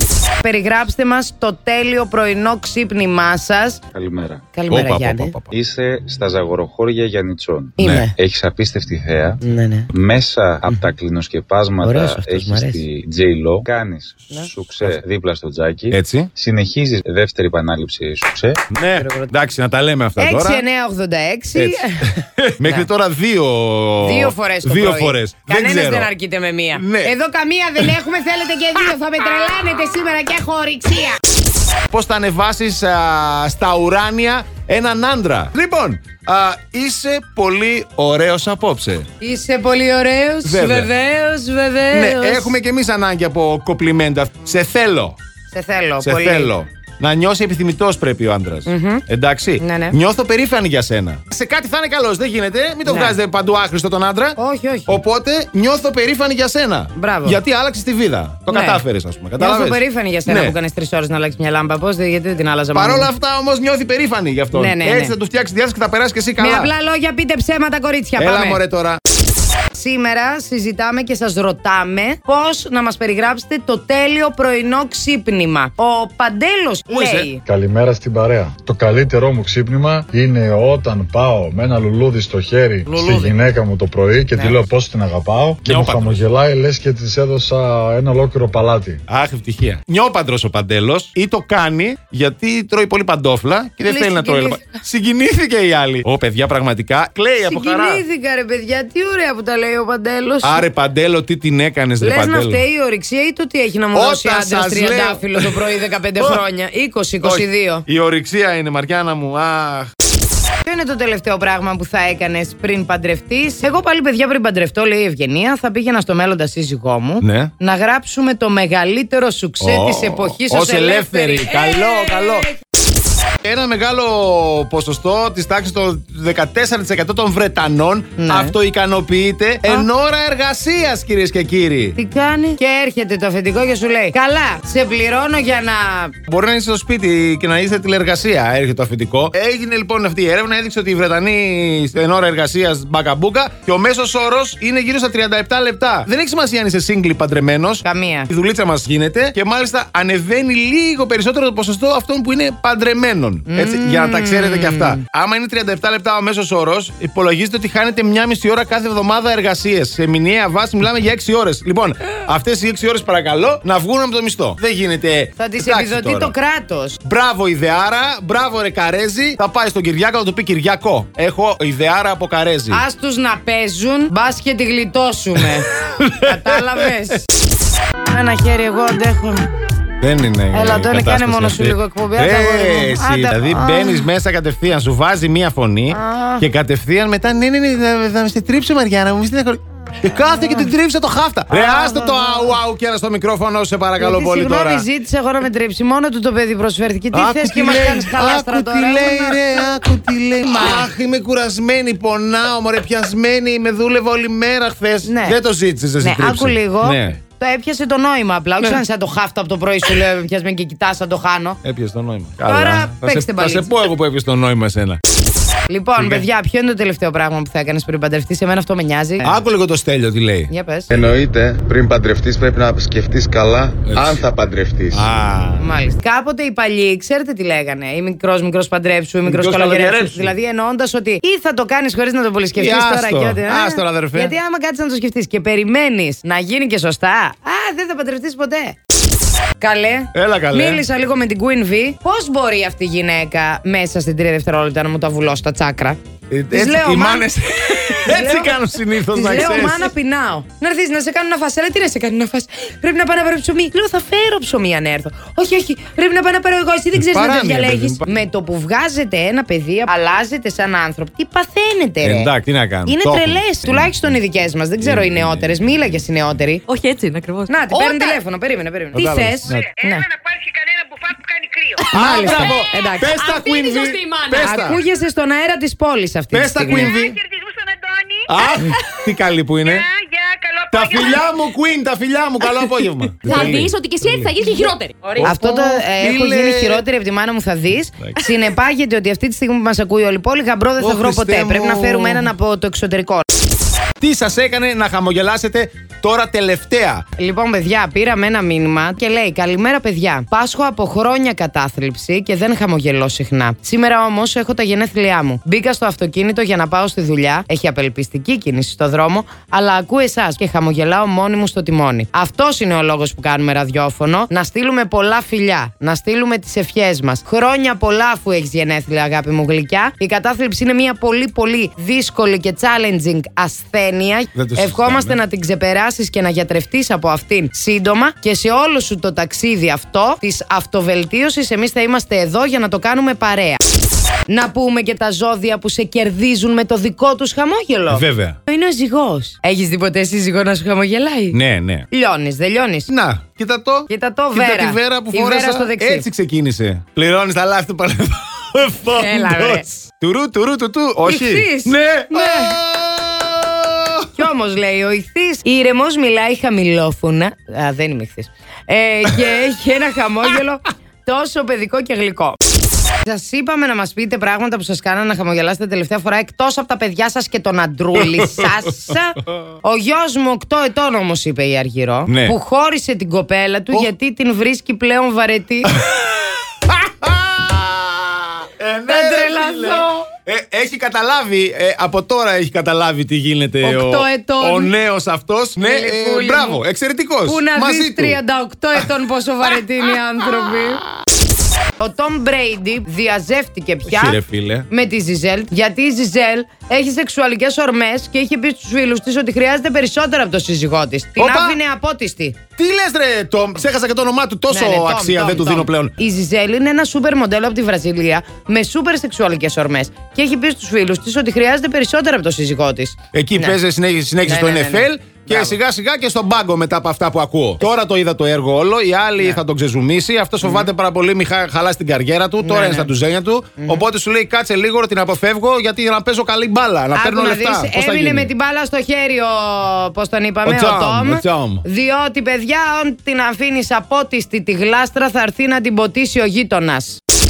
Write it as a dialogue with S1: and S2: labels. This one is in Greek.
S1: Περιγράψτε μα το τέλειο πρωινό ξύπνημά σα.
S2: Καλημέρα.
S1: Καλημέρα,
S3: Όπα, όπα,
S1: Γιάννη.
S3: όπα, όπα.
S2: Είσαι στα ζαγοροχώρια Γιαννητσών.
S1: Είμαι.
S2: Έχεις απίστευτη θέα.
S1: Ναι, ναι.
S2: Μέσα από τα κλινοσκεπάσματα
S1: Ωραίος αυτός, μ'
S2: έχεις
S1: αρέσει. Ναι.
S2: τη J-Lo. Κάνεις σουξέ δίπλα στο τζάκι.
S3: Έτσι.
S2: Συνεχίζεις δεύτερη επανάληψη σουξέ.
S3: Ναι, εντάξει, να τα λέμε αυτά τώρα.
S1: 6986.
S3: Έτσι. Μέχρι τώρα δύο.
S1: Ναι. Δύο φορέ το
S3: δύο
S1: πρωί.
S3: φορές. Δεν
S1: Κανένας
S3: ξέρω.
S1: δεν αρκείται με μία.
S3: Ναι.
S1: Εδώ καμία δεν έχουμε, θέλετε και δύο. Θα με τρελάνετε σήμερα και έχω ορυξία.
S3: Πώ θα ανεβάσει στα ουράνια έναν άντρα. Λοιπόν, α, είσαι πολύ ωραίο απόψε.
S1: Είσαι πολύ ωραίο.
S3: Βέβαια.
S1: Βεβαίω,
S3: Ναι,
S1: βεβαίω.
S3: έχουμε κι εμεί ανάγκη από κοπλιμέντα. Σε θέλω.
S1: Σε θέλω,
S3: σε
S1: πολύ.
S3: θέλω. Να νιώσει επιθυμητό πρέπει ο αντρα Εντάξει.
S1: Ναι, ναι.
S3: Νιώθω περήφανη για σένα. Σε κάτι θα είναι καλό, δεν γίνεται. Μην το
S1: Ναι.
S3: βγάζετε παντού άχρηστο τον άντρα.
S1: Όχι, όχι.
S3: Οπότε νιώθω περήφανη για σένα.
S1: Μπράβο.
S3: Γιατί άλλαξε τη βίδα. Το
S1: Ναι.
S3: κατάφερε, α πούμε. Κατάλαβες?
S1: Νιώθω περήφανη για σένα
S3: Ναι.
S1: που κάνει τρει ώρε να αλλάξει μια λάμπα. Πώ, γιατί δεν την άλλαζα
S3: Παρ'
S1: μόνη
S3: όλα
S1: μου.
S3: αυτά όμω νιώθει περήφανη γι' αυτό.
S1: Ναι, ναι,
S3: Έτσι
S1: ναι.
S3: θα του φτιάξει τη διάθεση και θα περάσει και εσύ καλά.
S1: Με απλά λόγια πείτε ψέματα, κορίτσια.
S3: Έλα
S1: Πάμε.
S3: μωρέ τώρα.
S1: Σήμερα συζητάμε και σας ρωτάμε πώς να μας περιγράψετε το τέλειο πρωινό ξύπνημα. Ο Παντέλος
S3: Πού είσαι?
S1: λέει...
S4: Καλημέρα στην παρέα. Το καλύτερό μου ξύπνημα είναι όταν πάω με ένα λουλούδι στο χέρι
S1: Λουλούδι.
S4: στη γυναίκα μου το πρωί και τη λέω πόσο την αγαπάω και μου
S3: Νεόπαντρος.
S4: χαμογελάει λε και τη έδωσα ένα ολόκληρο παλάτι.
S3: Αχ, ευτυχία. Νιόπαντρο ο Παντέλο ή το κάνει γιατί τρώει πολύ παντόφλα και δεν
S1: Λέει,
S3: θέλει να τρώει.
S1: συγκινήθηκα.
S3: λαπα- Συγκινήθηκε η άλλη. Ω, παιδιά, πραγματικά κλαίει από χαρά.
S1: Συγκινήθηκα ρε παιδιά, τι ωραία που τα λέει ο Παντέλος.
S3: Άρε Παντέλο, τι την έκανε, ρε
S1: Λες να
S3: Παντέλο.
S1: φταίει η ορυξία ή το τι έχει να μου
S3: Όταν
S1: δώσει άντρας
S3: σας λέω-
S1: τριαντάφυλλο το πρωί 15 χρόνια, 20-22.
S3: Όχι, Η ορυξία είναι, Μαριάννα μου. Αχ.
S1: Ποιο είναι το τελευταίο πράγμα που θα έκανε πριν παντρευτεί. Εγώ πάλι, παιδιά, πριν παντρευτώ, λέει η Ευγενία, θα πήγαινα στο μέλλοντα σύζυγό μου
S3: Ναι.
S1: να γράψουμε το μεγαλύτερο σουξέ
S3: Ω,
S1: τη εποχή
S3: ως ελεύθερη.
S1: Ε,
S3: Καλό, καλό. Ένα μεγάλο ποσοστό τη τάξη των 14% των Βρετανών
S1: Ναι.
S3: αυτοικανοποιείται εν ώρα εργασία, κυρίε και κύριοι.
S1: Τι κάνει. Και έρχεται το αφεντικό και σου λέει: Καλά, σε πληρώνω για να.
S3: Μπορεί να είσαι στο σπίτι και να είσαι τηλεργασία, έρχεται το αφεντικό. Έγινε λοιπόν αυτή η έρευνα, έδειξε ότι οι Βρετανοί εν ώρα εργασία μπακαμπούκα και ο μέσο όρο είναι γύρω στα 37 λεπτά. Δεν έχει σημασία αν είσαι σύγκλι παντρεμένο.
S1: Καμία.
S3: Η δουλίτσα μα γίνεται και μάλιστα ανεβαίνει λίγο περισσότερο το ποσοστό αυτών που είναι παντρεμένων. Έτσι, για να τα ξέρετε και αυτά. Άμα είναι 37 λεπτά ο μέσο όρο, υπολογίζεται ότι χάνετε μία μισή ώρα κάθε εβδομάδα εργασίε. Σε μηνιαία βάση μιλάμε για 6 ώρε. Λοιπόν, αυτέ οι 6 ώρε παρακαλώ να βγουν από το μισθό. Δεν γίνεται.
S1: Θα τη
S3: Εντάξει
S1: επιδοτεί
S3: τώρα.
S1: το κράτο.
S3: Μπράβο Ιδεάρα, μπράβο ρε Καρέζη. Θα πάει στον Κυριάκο, θα του πει Κυριακό. Έχω Ιδεάρα από Καρέζη.
S1: Α του να παίζουν, μπα και τη γλιτώσουμε. Κατάλαβε. Ένα χέρι εγώ αντέχω.
S3: Δεν είναι.
S1: Έλα, Αντώνη,
S3: η κατάσταση
S1: κάνε μόνος
S3: αυτή.
S1: σου λίγο εκπομπή, άντε,
S3: Ε,
S1: αγόρι μου.
S3: εσύ,
S1: Άντε,
S3: δηλαδή
S1: α.
S3: μπαίνει μέσα κατευθείαν, σου βάζει μία φωνή και κατευθείαν μετά ναι, ναι, ναι, θα, θα με στη τρίψω, Μαριάννα μου, μη στεναχωρεί. Και κάθε και την τρίψα το χάφτα. Ρε, άστο το αου αου και ένα στο μικρόφωνο, σε παρακαλώ
S1: Γιατί,
S3: πολύ
S1: συγγνώμη,
S3: τώρα.
S1: ζήτησε εγώ να με τρέψει. Μόνο του το παιδί προσφέρθηκε. Τι
S3: Άκου
S1: θε και μα
S3: λέει,
S1: κάνει καλά
S3: Άκου
S1: στρατό.
S3: τι λέει, ρε, άκου τι λέει. Αχ, είμαι κουρασμένη, πονάω, μωρέ, πιασμένη, με δούλευε όλη μέρα χθε.
S1: Ναι.
S3: Δεν το ζήτησε, εσύ
S1: Ναι,
S3: τρίψε.
S1: άκου λίγο.
S3: Ναι,
S1: Το έπιασε το νόημα απλά. Όχι σαν σαν το χάφτα από το πρωί σου λέω πιασμένη και κοιτά, σαν το χάνω.
S3: έπιασε το νόημα.
S1: Τώρα
S3: Καλά. Θα σε-
S1: παίξτε
S3: Θα σε
S1: μπαλίτσα.
S3: πω εγώ που έπιασε το νόημα εσένα. Ναι.
S1: Λοιπόν, παιδιά, ποιο είναι το τελευταίο πράγμα που θα έκανε πριν παντρευτεί. Εμένα αυτό με νοιάζει.
S3: Άκου λίγο το στέλιο τι λέει.
S1: Για πε.
S5: Εννοείται, πριν παντρευτείς πρέπει να σκεφτείς καλά αν θα παντρευτείς.
S3: Α.
S1: Μάλιστα. Κάποτε οι παλιοί, ξέρετε τι λέγανε. Ή μικρό, μικρό παντρέψου, ή μικρό
S3: Μικρός
S1: καλογερέψου.
S3: καλογερέψου.
S1: Δηλαδή εννοώντα ότι ή θα το κάνει χωρί να το πολύ σκεφτεί
S3: Ή
S1: τώρα
S3: άστο.
S1: και ότι. α,
S3: Άστο, ρε, αδερφέ.
S1: Γιατί άμα κάτσει να το σκεφτεί και περιμένει να γίνει και σωστά, α, δεν θα παντρευτεί ποτέ. Καλέ.
S3: Έλα, καλέ.
S1: Μίλησα λίγο με την Queen V. Πώ μπορεί αυτή η γυναίκα μέσα στην τρία δευτερόλεπτα να μου τα βουλώσει τα τσάκρα.
S3: Ε,
S1: Της
S3: έτσι,
S1: λέω,
S3: οι
S1: «Μα-
S3: μάνες
S1: Της
S3: έτσι
S1: λέω-
S3: κάνουν συνήθω
S1: Της
S3: να
S1: λέω,
S3: ξέρει.
S1: μάνα πεινάω. Να έρθει να σε κάνω να φας. Έλα, τι να σε κάνω να φας. Πρέπει να πάω να πάρω ψωμί. Λέω, θα φέρω ψωμί αν έρθω. Όχι, όχι. Πρέπει να πάω να πάρω εγώ. Εσύ δεν ξέρει να το
S3: Παράνοια, παιδί
S1: διαλέγει.
S3: μου, πα-
S1: Με το που βγάζετε ένα παιδί, αλλάζετε σαν άνθρωπο. Τι παθαίνετε, ρε.
S3: Εντάξει, τι να κάνουμε.
S1: Είναι
S3: Το έχουμε.
S1: τρελέ. Τουλάχιστον οι δικέ μα. Δεν ξέρω οι νεότερε. Μίλα για οι νεότεροι.
S6: Όχι έτσι είναι ακριβώ.
S1: Να, την παίρνει τηλέφωνο. Περίμενε, περίμενε. Τι Ναι.
S3: Κατάλαβες.
S1: θε.
S7: Έλα να πάρει και κανένα μπουφά που κάνει κρύο.
S3: Α,
S1: Μάλιστα.
S3: μπράβο.
S1: Εντάξει.
S3: Πες τα
S6: Αυτή είναι η
S3: Queen
S6: σωστή η μάνα.
S3: V. Πες τα.
S1: Ακούγεσαι στον αέρα τη πόλη αυτή. τη
S3: Πες τα
S1: στιγμή.
S3: Queen V.
S7: Ένα χαιρετισμό στον Αντώνη.
S3: Α, τι καλή που είναι.
S7: Γεια, γεια, καλό
S3: Τα
S7: απόγευμα.
S3: φιλιά μου, Queen, τα φιλιά μου. Καλό απόγευμα.
S6: Θα
S3: Τέλει.
S6: δει ότι και εσύ έτσι θα γίνει και χειρότερη.
S1: Αυτό το ε, έχω
S3: Λοιπόν, φίλε.
S1: γίνει χειρότερη από τη μάνα μου, θα δει.
S3: Εντάξει.
S1: Συνεπάγεται ότι αυτή τη στιγμή που μα ακούει όλη η πόλη, γαμπρό δεν
S3: Ω,
S1: θα βρω
S3: Χριστέ
S1: ποτέ.
S3: μου.
S1: Πρέπει να φέρουμε έναν από το εξωτερικό.
S3: Τι σα έκανε να χαμογελάσετε τώρα τελευταία.
S1: Λοιπόν, παιδιά, πήραμε ένα μήνυμα και λέει: Καλημέρα, παιδιά. Πάσχω από χρόνια κατάθλιψη και δεν χαμογελώ συχνά. Σήμερα όμω έχω τα γενέθλιά μου. Μπήκα στο αυτοκίνητο για να πάω στη δουλειά. Έχει απελπιστική κίνηση στο δρόμο, αλλά ακούω εσά και χαμογελάω μόνη μου στο τιμόνι. Αυτό είναι ο λόγο που κάνουμε ραδιόφωνο. Να στείλουμε πολλά φιλιά. Να στείλουμε τι ευχέ μα. Χρόνια πολλά αφού έχει γενέθλια, αγάπη μου γλυκιά. Η κατάθλιψη είναι μια πολύ πολύ δύσκολη και challenging ασθένεια.
S3: Δεν το
S1: Ευχόμαστε
S3: συζητάμε.
S1: να την ξεπεράσει και να γιατρευτεί από αυτήν σύντομα. Και σε όλο σου το ταξίδι αυτό τη αυτοβελτίωση, εμεί θα είμαστε εδώ για να το κάνουμε παρέα. Να πούμε και τα ζώδια που σε κερδίζουν με το δικό του χαμόγελο.
S3: Ε, Βέβαια.
S1: Είναι ο ζυγό. Έχει δει ποτέ σύζυγό να σου χαμογελάει.
S3: Ναι, ναι.
S1: Λιώνει, δεν λιώνει.
S3: Να, κοίτα το.
S1: Κοίτα το,
S3: τη
S1: Βέρα.
S3: βέρα που
S1: Η
S3: φόρεσα.
S1: Βέρα στο δεξί.
S3: Έτσι ξεκίνησε. Πληρώνει τα λάθη του παρελθόντος.
S1: Έλα, ρε.
S3: Τουρού, τουρού, του, του. Όχι.
S1: Ηχθείς.
S3: Ναι.
S1: Ναι.
S3: Α,
S1: Κι όμω λέει ο ηχθή, ήρεμο μιλάει χαμηλόφωνα. Α, δεν είμαι ηχθή. και έχει ένα χαμόγελο τόσο παιδικό και γλυκό. Σα είπαμε να μα πείτε πράγματα που σα κάνανε να χαμογελάσετε τελευταία φορά εκτό από τα παιδιά σα και τον αντρούλη σα. Ο γιο μου, 8 ετών όμω, είπε η Αργυρό,
S3: Ναι.
S1: που χώρισε την κοπέλα του γιατί την βρίσκει πλέον βαρετή.
S3: Ε, ναι,
S1: Θα
S3: ρε,
S1: τρελαθώ.
S3: φίλε. Ε, έχει καταλάβει, ε, από τώρα έχει καταλάβει τι γίνεται
S1: Οκτώ ετών.
S3: ο, ο νέος αυτός. Ναι, ε,
S1: Γλυκούλη μου.
S3: μπράβο, εξαιρετικός.
S1: Πού να
S3: Μαζί
S1: δει
S3: του.
S1: 38 ετών πόσο βαρετοί είναι οι άνθρωποι. Ο Τόμ Μπρέιντι διαζεύτηκε πια
S3: Όχι, ρε, φίλε.
S1: με τη Ζιζέλ, γιατί η Ζιζέλ έχει σεξουαλικέ ορμέ και είχε πει στου φίλου τη ότι χρειάζεται περισσότερα από τον σύζυγό τη. Την
S3: Όπα.
S1: άφηνε απότιστη.
S3: Τι λες ρε Τόμ, ξέχασα και το όνομά του, τόσο
S1: Ναι, ναι, Tom,
S3: αξία
S1: Tom,
S3: δεν του
S1: Tom.
S3: δίνω πλέον.
S1: Η Ζιζέλ είναι ένα σούπερ μοντέλο από τη Βραζιλία με σούπερ σεξουαλικέ ορμέ και έχει πει στου φίλου τη ότι χρειάζεται περισσότερα από τον σύζυγό τη.
S3: Εκεί
S1: Ναι.
S3: παίζει, συνέχισε, συνέχισε
S1: Ναι,
S3: στο
S1: ναι, ναι,
S3: NFL
S1: ναι.
S3: και
S1: Μπράβο.
S3: σιγά σιγά και στον πάγκο μετά από αυτά που ακούω. Τώρα το είδα το έργο όλο, οι άλλοι
S1: Ναι.
S3: θα τον ξεζουμίσει, αυτό φοβάται πάρα πολύ, μη χα- χαλάσει την καριέρα
S1: Ναι,
S3: του, τώρα είναι στα τουζένια του. Οπότε σου λέει κάτσε λίγο, να την αποφεύγω γιατί να παίζω καλή μπάλα, να
S1: Άκου
S3: παίρνω
S1: να
S3: λεφτά.
S1: δεις,
S3: Πώς θα
S1: έμεινε
S3: γίνει?
S1: με την μπάλα στο χέρι ο. Πώ τον είπαμε,
S3: Ο
S1: ο,
S3: Τόμ,
S1: Τόμ,
S3: ο Τόμ.
S1: Διότι, παιδιά, αν την αφήνει απότιστη τη γλάστρα, θα έρθει να την ποτίσει ο γείτονα.